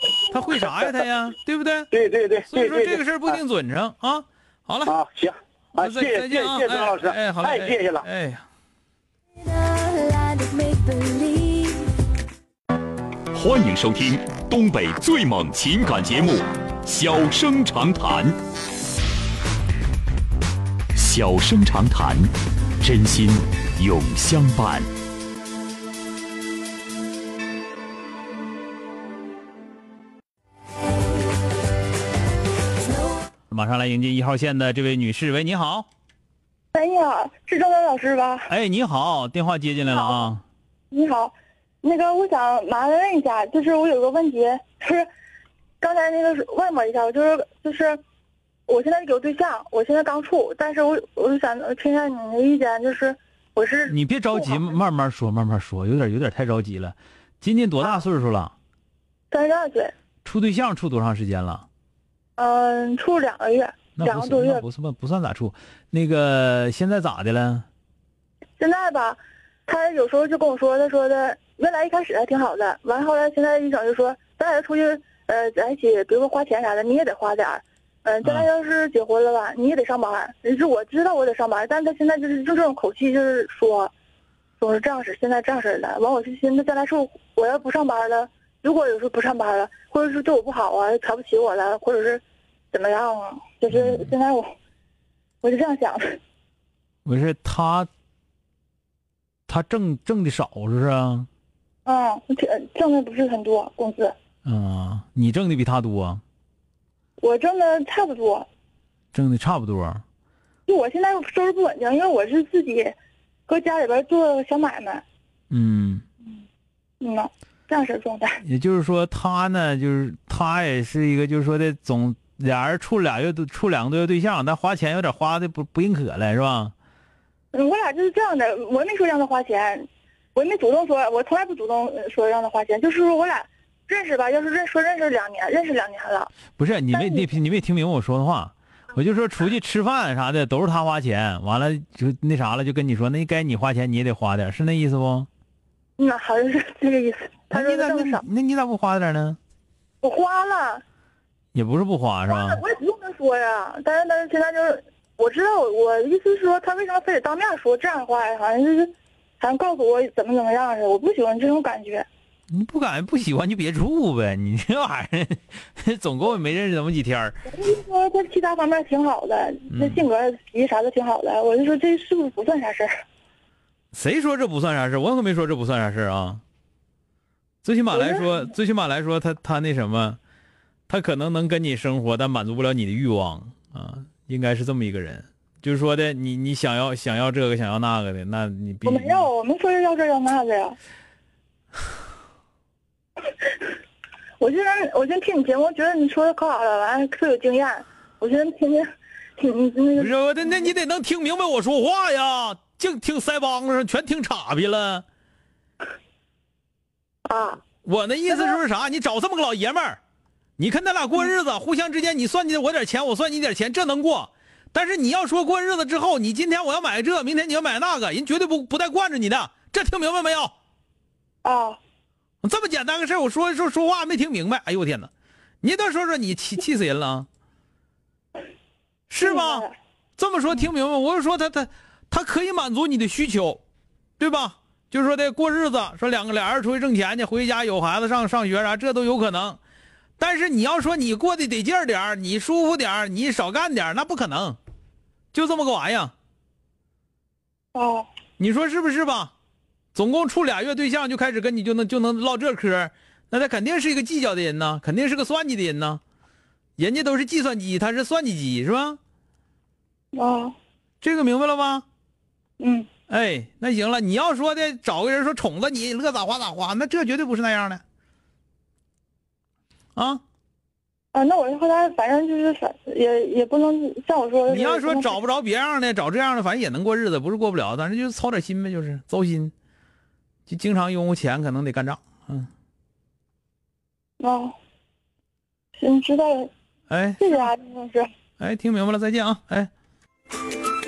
他会啥呀？他呀，对不对？对对对，所以对说对这个对事儿不一定准成啊。好了，啊，行啊，那再谢谢再谢谢见啊，谢谢张老师，哎哎，好嘞，太谢谢了。哎哎呀。欢迎收听东北最猛情感节目《小生长谈》。小生长谈，真心永相伴。马上来迎接一号线的这位女士，喂，你好，哎，你好，是张丹老师吧？哎，你好，电话接进来了啊，你好，那个我想麻烦问一下，就是我有个问题，就是刚才那个是问我一下，我就是就是，我现在有对象，我现在刚处，但是我我就想听一下你的意见，就是我是你别着急，慢慢说，慢慢说，有点有点太着急了。今年多大岁数了？三十二岁，处对象处多长时间了？嗯，处两个月，那两不个是多那月，不算不算咋处？那个现在咋的了？现在吧，他有时候就跟我说，他说的原来一开始还挺好的，完后来现在一整就说，咱俩出去，呃，在一起，比如说花钱啥的，你也得花点儿。嗯、将来要是结婚了吧，你也得上班儿。就是我知道我得上班儿，但是他现在就是就这种口气，就是说，总是这样式儿，现在这样式儿的。完，我就寻思，将来是我我要不上班儿了，如果有时候不上班儿了，或者是对我不好啊，瞧不起我了，或者是怎么样啊，就是现在我，我是这样想的。不是他，他挣挣的少是不是啊？嗯，挣挣的不是很多工资，嗯，你挣的比他多，我挣的差不多。挣的差不多。就我现在收入不稳定，因为我是自己搁家里边做小买卖，嗯，嗯呐，这样式儿状态。也就是说他呢，就是他也是一个，就是说的总俩人处俩月处两个多月对象，但花钱有点花的不不认可了，是吧？嗯我俩就是这样的，我也没说让他花钱，我也没主动说，我从来不主动呃说让他花钱，就是说我俩认识吧，要是认说认识两年，认识两年了，不是你没但你你你没听明白我说的话，我就说出去吃饭啥的都是他花钱，完了就那啥了，就跟你说那该你花钱你也得花点，是那意思不？嗯呐，好像是这个意思。他那说你他咋挣的那少，那你咋不花点呢？我花了，也不是不花是吧？花了，我也不用他说呀，但是但是现在就是。我知道，我意思是说，他为什么非得当面说这样的话呀？好像就是，好像告诉我怎么怎么样似的，我不喜欢这种感觉。你不敢不喜欢就别处呗，你这玩意儿 总共也没认识怎么几天儿说他其他方面挺好的，那嗯性格脾气啥的挺好的，我就说这是不是不算啥事儿？谁说这不算啥事儿我可没说这不算啥事儿啊。最起码来说，最起码来说，他他那什么，他可能能跟你生活，但满足不了你的欲望啊，应该是这么一个人。就是说的，你你想要想要这个想要那个的，那你必我没有，我没说要这要那 的呀。我现在我先听你节目，我觉得你说的可好了，完了特有经验。我现在天天听你那不个是我那那你得能听明白我说话呀，净听腮帮子上，全听岔劈了。啊，我那意思是不是啥？你找这么个老爷们儿，你看咱俩过日子，互相之间你算计我点钱，我算计你点钱，这能过。但是你要说过日子之后，你今天我要买这，明天你要买那个，人绝对不不带惯着你的，这听明白没有？啊，这么简单个事儿，我说说说话没听明白，哎呦我天哪！你倒说说你气气死人了啊，是吧明白了？这么说听明白吗？我是说他他他可以满足你的需求，对吧？就是说得过日子，说两个俩人出去挣钱去，回家有孩子上上学啥，这都有可能。但是你要说你过得得劲儿点儿，你舒服点儿，你少干点儿，那不可能，就这么个玩意儿，啊，你说是不是吧？总共处俩月对象就开始跟你就能就能唠这嗑儿，那他肯定是一个计较的人呐，肯定是个算计的人呐。人家都是计算机，他是算计机，是吧？啊，这个明白了吧？嗯，哎，那行了，你要说的找个人说宠着你，乐咋花咋花，那这绝对不是那样的。啊，啊，那我后来反正就是反也也不能像我说的，你要说找不不着别样的，找这样的，反正也能过日子，不是过不了，但是就是操点心呗，就是糟心，就经常用钱，可能得干仗。啊，行，知道了，哎谢谢啊，陈老师。哎，听明白了，再见啊！哎，